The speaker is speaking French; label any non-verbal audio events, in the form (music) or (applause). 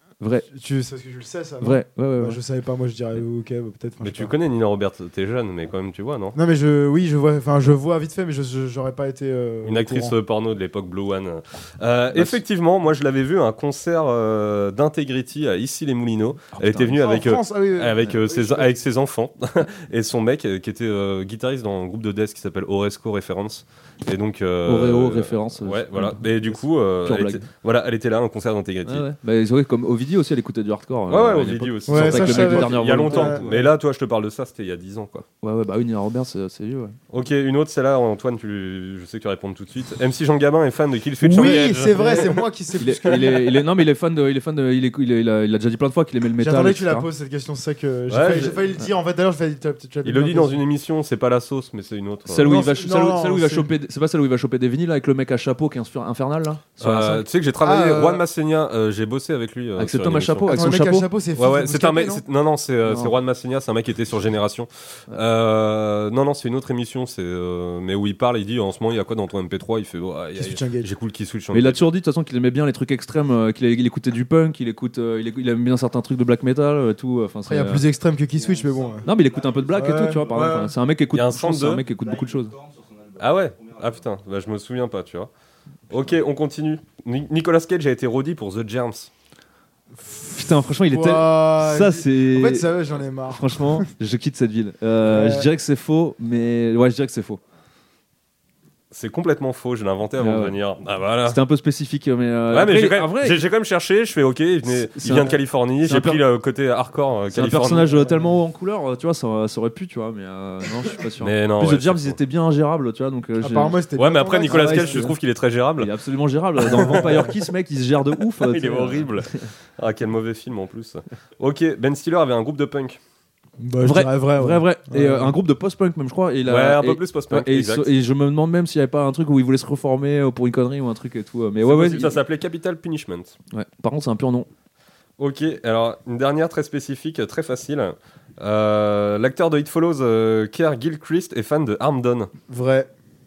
vrai, Tu sais ce que je le sais, ça non vrai, ouais, ouais, Bah, ouais. Je savais pas, moi, je dirais ok, bah, peut-être. enfin, Mais je tu sais pas. connais Nina Roberts, t'es jeune, mais quand même, tu vois, non Non, mais je. Oui, je vois, enfin, je vois vite fait, mais je- je- j'aurais pas été. euh, Une au actrice courant. Bah, euh, porno de l'époque Blue One. Euh, effectivement, moi je l'avais vue à un concert euh, d'Integrity à Issy-les-Moulineaux. Elle était venue Ah, en avec, euh, France, ah oui, oui. avec, euh, Oui, je ses, sais. avec ses enfants (laughs) et son mec euh, qui était euh, guitariste dans un groupe de death qui s'appelle Oresco Reference. Et donc. euh, Oreo, euh, référence. euh, Ouais, je- voilà. Et du coup, euh, Pure elle blague. était, voilà, elle était là, un concert d'Integrity. Ah ouais. Bah, c'est vrai, comme Ovidie aussi, elle écoutait du hardcore. Ouais, ouais, euh, à on une dit époque. aussi. Ouais, Sortait avec ça, je le mec savais. de Il y a Il y a longtemps. Ouais. Mais là, toi, je te parle de ça, c'était il y a 10 ans, quoi. Ouais, ouais, bah oui, Nina Roberts, c'est (laughs) c'est vieux. ouais. Ok, une autre, celle-là, Antoine, tu, je sais que tu réponds tout de suite. MC Jean Gabin est fan de Kill Switch Oui, Engage. c'est vrai, c'est moi (laughs) qui sais Il plus est, il est- il est- non, mais il est fan de, il est fan de, il, est- il est- il a, il a déjà dit plein de fois qu'il aimait le métal. J'attendais que tu la etc. poses cette question, c'est ça que j'ai Ouais, failli, je- j'ai failli le dire. En fait, d'ailleurs, je failli. tu l'as- tu l'as Il bien le dit dans posé. une émission, c'est pas la sauce, mais c'est une autre. Euh, Celle où Non, il va, c'est- celle où- non, celle où il va c'est- choper, des- c'est pas celle où il va choper des vinyles avec le mec à chapeau qui est infir- infernal là sur la Euh, scène tu sais que j'ai travaillé, Ah, euh, Juan Massenia, euh, j'ai bossé avec lui. euh, Avec cet sur une homme à émission. chapeau, avec Attends, son le mec à chapeau. chapeau, c'est Ouais, fou, ouais, c'est un mec. Bouscapé, non c'est- Non, non, c'est euh, Non. c'est Juan Massenia, c'est un mec qui était sur Génération. Euh, non, non, c'est une autre émission, c'est euh, mais où il parle, il dit en ce moment il y a quoi dans ton MP3 Il fait ouais, il y a- Qui switch engage. j'écoute qui switch. Mais il a engage. toujours dit de toute façon qu'il aimait bien les trucs extrêmes, euh, qu'il a- il écoutait du punk, il écoute, euh, il, écoute- il aime bien certains trucs de black metal, euh, tout. euh, Enfin, Après, c'est, il y a euh, plus extrême que qui switch, mais bon. Non, mais il écoute un peu de black et tout, Ouais, tu vois. Par ouais. exemple. Enfin, c'est un mec qui écoute, Il y a un je pense que c'est centre un de- mec qui écoute beaucoup de choses. Ah ouais Ah putain, bah, je me souviens pas, tu vois. Ok, on continue. Ni- Nicolas Cage a été rôdi pour The Germs. Putain, franchement, il était. Ouah, Ça, il- c'est. En fait, ça, j'en ai marre. Franchement, je quitte cette ville. Euh, Ouais. Je dirais que c'est faux, mais ouais, je dirais que c'est faux. C'est complètement faux, je l'ai inventé avant Ah de ouais. venir. Ah voilà. C'était un peu spécifique, mais. euh, Ouais, mais après, j'ai quand, en vrai, même- j'ai- j'ai quand même cherché, je fais ok, il, venait- C'est il un- vient de Californie, c'est un j'ai per- pris le côté hardcore euh, c'est un Californie. personnage euh, tellement haut en couleur, euh, tu vois, ça, ça aurait pu, tu vois, mais euh, non, je suis pas sûr. Mais non, en plus, ouais, le Jobs, c'est ils faux. étaient bien ingérables, tu vois, donc euh, j'ai- Apparemment, c'était. Ouais, mais bien après, dans Nicolas la- Cage, Ouais, je c'est- trouve qu'il est très gérable. il est absolument gérable. (laughs) Dans Vampire Kiss, mec, il se gère de ouf. euh, il tu est sais, horrible. Ah, quel mauvais film en plus. Ok, Ben Stiller avait un groupe de punk. Bah, je Vrai, dirais vrai, euh, ouais. Vrai, vrai. Ouais. Et euh, un groupe de post-punk, même, je crois. Et il a- ouais, un et- peu plus ouais, post-punk. Et, exact. so- et je me demande même s'il n'y avait pas un truc où il voulait se reformer euh, pour une connerie ou un truc et tout. euh, Mais C'est ouais, ouais. possible, Ça il- s'appelait Capital Punishment. ouais. Par contre, c'est un pur nom. Ok, alors une dernière très spécifique, très facile. Euh, L'acteur de It Follows, euh, Kerr Gilchrist, est fan de Armdon. Vrai.